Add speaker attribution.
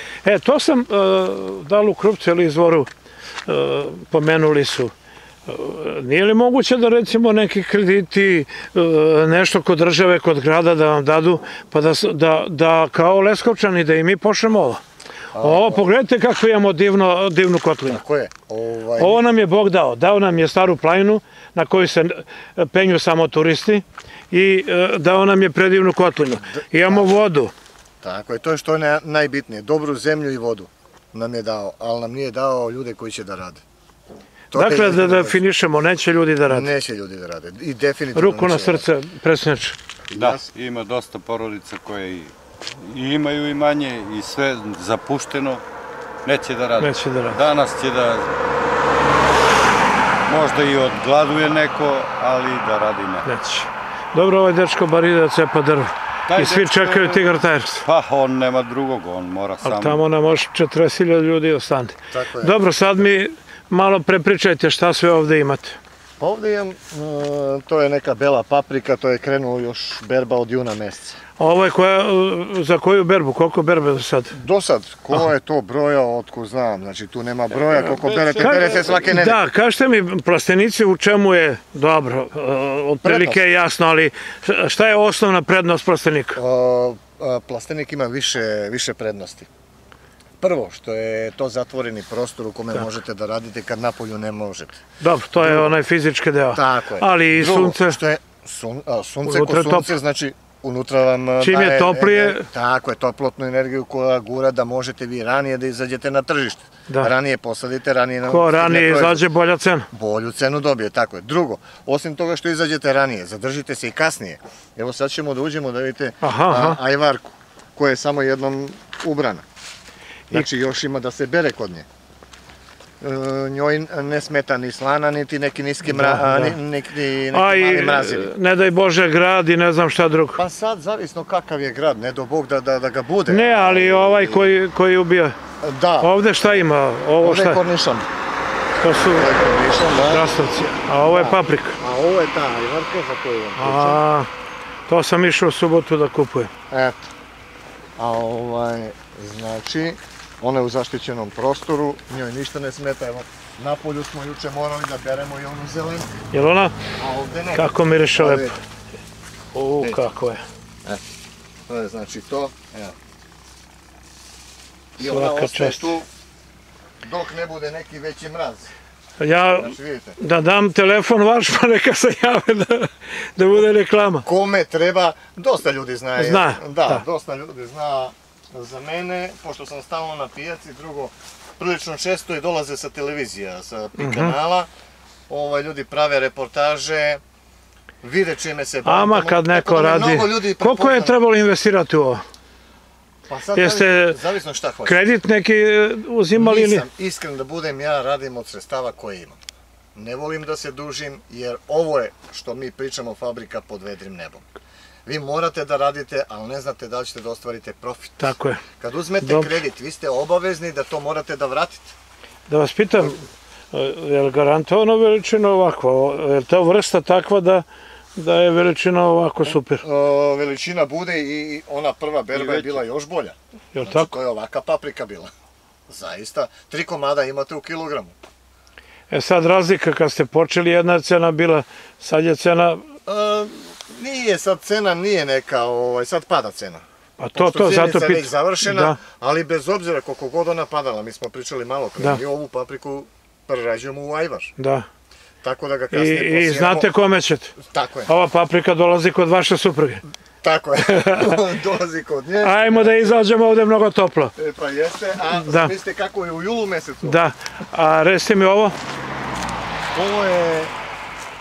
Speaker 1: E, to sam uh, dal u Krupcu ili izvoru, uh, pomenuli su. Uh, nije li moguće da recimo neki krediti, nešto kod države, kod grada da vam dadu, pa da, da, da kao Leskovčani da i mi počnemo ovo? Ovo, pogledajte kako imamo divno, divnu kotlinu.
Speaker 2: Tako je. Ovaj,
Speaker 1: Ovo nam je Bog dao. Dao nam je staru planinu na kojoj se e, penju samo turisti i e, dao nam je predivnu kotlinu. Imamo vodu.
Speaker 2: Tako je, to je što je na- najbitnije. Dobru zemlju i vodu nam je dao, ali nam nije dao ljude koji će da rade. To
Speaker 1: Dakle, da
Speaker 2: jedino
Speaker 1: definišemo, neće ljudi da rade.
Speaker 2: Neće ljudi da rade. I definitivno
Speaker 1: Ruku na
Speaker 2: da
Speaker 1: srce, predsjedniče.
Speaker 3: Da, ima dosta porodica koje i, i imaju imanje i sve zapušteno, neće da rade.
Speaker 1: Neće da rade.
Speaker 3: Danas će da možda i odgladuje neko, ali da radi ne.
Speaker 1: Neće. Dobro, ovaj dečko bar ide da cepa drvo. I svi
Speaker 3: dečko-
Speaker 1: čekaju Tigar Tires.
Speaker 3: Pa on nema drugog, on mora
Speaker 1: Ali
Speaker 3: sam.
Speaker 1: tamo nam može 40.000 ljudi ostane.
Speaker 2: Tako je.
Speaker 1: Dobro, sad mi malo prepričajte šta sve ovde imate.
Speaker 2: Pa ovdje imam, e, to je neka bela paprika, to je krenuo još berba od juna meseca.
Speaker 1: Ovo je koja, e, za koju berbu? Koliko berbe do sad?
Speaker 2: Do sad, ko je to brojao, otko znam, znači tu nema broja, koliko berete, berete svake nedelje.
Speaker 1: Da, kažete mi, plastenici u čemu je dobro, e, otprilike je jasno, ali šta je osnovna prednost plastenika?
Speaker 2: A, plastenik ima više, više prednosti. Prvo, što je to zatvoreni prostor u kome možete da radite kad napolju ne možete.
Speaker 1: Dobro, to je onaj fizički deo.
Speaker 2: Tako je.
Speaker 1: Ali i
Speaker 2: Drugo,
Speaker 1: sunce,
Speaker 2: Što je sun, a, sunce ko
Speaker 1: je
Speaker 2: sunce,
Speaker 1: toplo.
Speaker 2: znači unutra vam a,
Speaker 1: Čim je
Speaker 2: daje
Speaker 1: toplije-
Speaker 2: ener- tako je, toplotnu energiju koja gura da možete vi ranije da izađete na tržište.
Speaker 1: Da.
Speaker 2: Ranije posadite, ranije...
Speaker 1: ko ranije izađe bolja cena.
Speaker 2: bolju cenu dobije, tako je. Drugo, osim toga što izađete ranije, zadržite se i kasnije. Evo sad ćemo da uđemo da vidite
Speaker 1: Aha, aha.
Speaker 2: ajvarku, koja je samo jednom ubrana. Znači još ima da se bere kod nje. E, njoj ne smeta ni slana, niti neki niski, mra,
Speaker 1: Da, da.
Speaker 2: ni- neki, neki
Speaker 1: A i,
Speaker 2: mali mrazivi.
Speaker 1: ne daj Bože, grad i ne znam šta drugo.
Speaker 2: Pa sad, zavisno kakav je grad, ne do Bog da, da, da ga bude.
Speaker 1: Ne, ali ovaj koji, koji ubija.
Speaker 2: Da,
Speaker 1: Ovde šta ima? Ovo
Speaker 2: ovdje je
Speaker 1: šta?
Speaker 2: kornišon.
Speaker 1: To su
Speaker 2: je
Speaker 1: krastavci. A ovo je paprika.
Speaker 2: A ovo je ta ajvarka za koju vam pričam.
Speaker 1: A, to sam išao u subotu da kupujem.
Speaker 2: Eto. A ovaj, znači, ona je u zaštićenom prostoru, njoj ništa ne smeta, evo, na polju smo juče morali da beremo i onu zelenu,
Speaker 1: Jel ona?
Speaker 2: a ovde ne.
Speaker 1: Kako miriše
Speaker 2: Ovde-
Speaker 1: lepo. U, kako je.
Speaker 2: To je znači to, evo. I
Speaker 1: Svaka
Speaker 2: ona ostaje
Speaker 1: čast.
Speaker 2: tu dok ne bude neki veći mraz.
Speaker 1: Ja
Speaker 2: Znači
Speaker 1: da dam telefon vaš pa neka se jave da, da bude reklama.
Speaker 2: kome treba, dosta ljudi zna. jer-
Speaker 1: Zna,
Speaker 2: da,
Speaker 1: da.
Speaker 2: dosta ljudi zna za mene, pošto sam stalno na pijaci, drugo, prilično često i dolaze sa televizija, sa pi
Speaker 1: Mhm.
Speaker 2: kanala, ovaj, ljudi prave reportaže, vide čime se bavim.
Speaker 1: Ama kad neko radi, koliko je trebalo investirati u ovo?
Speaker 2: Pa sad
Speaker 1: Jeste
Speaker 2: zavisno- zavisno šta hoće.
Speaker 1: Kredit neki e, uzimali ili?
Speaker 2: Nisam iskren da budem, ja radim od sredstava koje imam. Ne volim da se dužim, jer ovo je što mi pričamo fabrika pod vedrim nebom. Vi morate da radite, ali ne znate da li ćete da ostvarite profit.
Speaker 1: Tako je.
Speaker 2: Kad uzmete kredit, vi ste obavezni da to morate da vratite.
Speaker 1: Da vas pitam, e, je li garantovano veličina ovakva? Je li to vrsta takva da, da je veličina ovako super?
Speaker 2: O, veličina bude i ona prva berba je bila još bolja.
Speaker 1: Je li
Speaker 2: Znači,
Speaker 1: tako?
Speaker 2: to je ovaka paprika bila. Zaista, tri komada imate u kilogramu.
Speaker 1: E sad razlika kad ste počeli jedna je cena bila, sad je cena,
Speaker 2: E, nije sad cena, nije neka, ovaj, sad pada cena.
Speaker 1: pa to,
Speaker 2: Pošto
Speaker 1: to, zato pitam.
Speaker 2: završena,
Speaker 1: Da.
Speaker 2: ali bez obzira koliko god ona padala, mi smo pričali malo pre,
Speaker 1: Da.
Speaker 2: mi ovu papriku prerađujemo u ajvar.
Speaker 1: Da.
Speaker 2: Tako da ga
Speaker 1: I,
Speaker 2: kasnije
Speaker 1: I
Speaker 2: plasiramo.
Speaker 1: znate kome ćete?
Speaker 2: Tako je,
Speaker 1: Ova paprika dolazi kod vaše supruge.
Speaker 2: tako je. Dolazi kod nje.
Speaker 1: Ajmo da izađemo ovde mnogo toplo.
Speaker 2: E, pa jeste, a
Speaker 1: Da.
Speaker 2: mislite kako je u julu mesecu?
Speaker 1: Da. A recite mi ovo,
Speaker 2: Ovo je